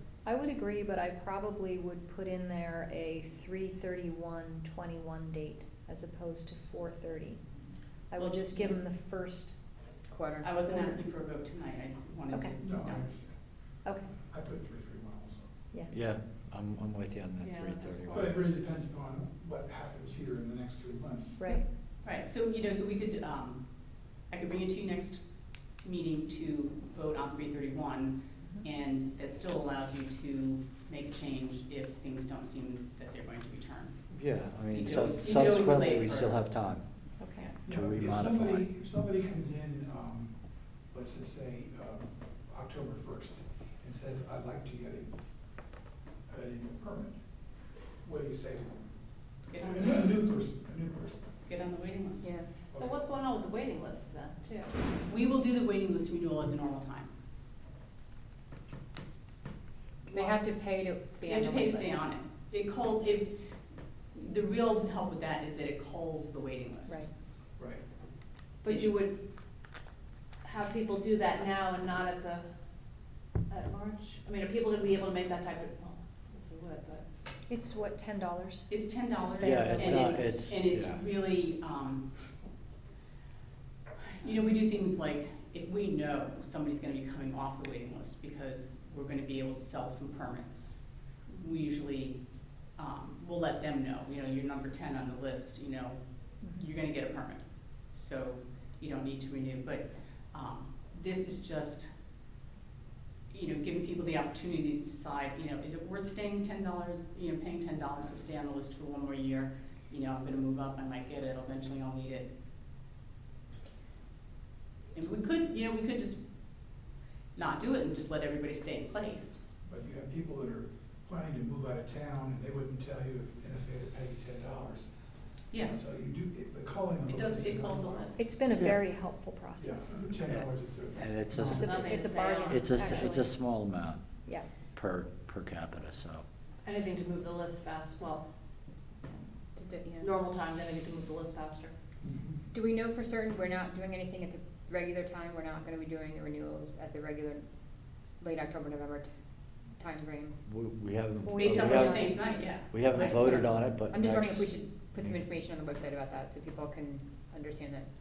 I would agree, but I probably would put in there a three thirty-one twenty-one date as opposed to four thirty. I will Well, just give them the first quarter. I wasn't asking for a vote tonight, I wanted to. Okay. No, I know. understand. Okay, I put three, three, one also. Yeah, I'm, I'm with you on Yeah, that three that's thirty But it one. really depends upon what happens here in the next three months. right, Right, so, you know, so we could, um, I could bring it to you next meeting to vote on three thirty-one, Mm-hmm. and that still allows you to make a change if things don't seem that they're going to return. Yeah, I You mean, could sub- always- you could always subsequently, delay we for- still have time. okay. To You know, if remodify. somebody- If somebody comes in, um, let's just say, um, October first, and says, I'd like to get a, a permit, what do you say to them? Get A on new the a waiting new list. person, a new person. Get on the waiting list. So what's going on with the waiting lists then, too? We will do the waiting list renewal at the normal time. They have to pay to be You on have the to pay to wait stay list. on it. It calls, it, the real help with that is that it calls the waiting list. Right. Right. But you would have people do that now and not at the, at March? I mean, are people gonna be able to make that type of, well, if they would, but. It's what, ten dollars? It's ten dollars, Yeah, and it's not- it's, it's- and it's yeah. really, um, you know, we do things like, if we know somebody's gonna be coming off the waiting list because we're gonna be able to sell some permits, we usually, um, we'll let them know, you know, you're number ten on the list, you know, Mm-hmm. you're gonna get a permit. So you don't need to renew, but, um, this is just, you know, giving people the opportunity to decide, you know, is it worth staying ten dollars, you know, paying ten dollars to stay on the list for one more year? You know, I'm gonna move up, I might get it, eventually I'll need it. And we could, you know, we could just not do it and just let everybody stay in place. But you have people that are planning to move out of town, and they wouldn't tell you if, unless they had to pay you ten dollars. Yeah, So you do, it- the calling of. it a does, list it is calls a one. list. It's been a Yeah. very helpful Yeah, process. ten dollars is there. And it's a, It's s- a, Nothing it's a to stay on. bargain, it's a, s- it's a actually. small amount Yeah, per, per capita, so. Anything to move the list fast, well, normal times, anything to move the list faster. Mhm. Do we know for certain we're not doing anything at the regular time? We're not gonna be doing the renewals at the regular late October, November t- timeframe? We, we haven't. Well, Based on we what you're haven't- saying tonight, yeah. We haven't I- voted on it, but. I'm just wondering if next- we should put some information on the website about that, so people can understand that.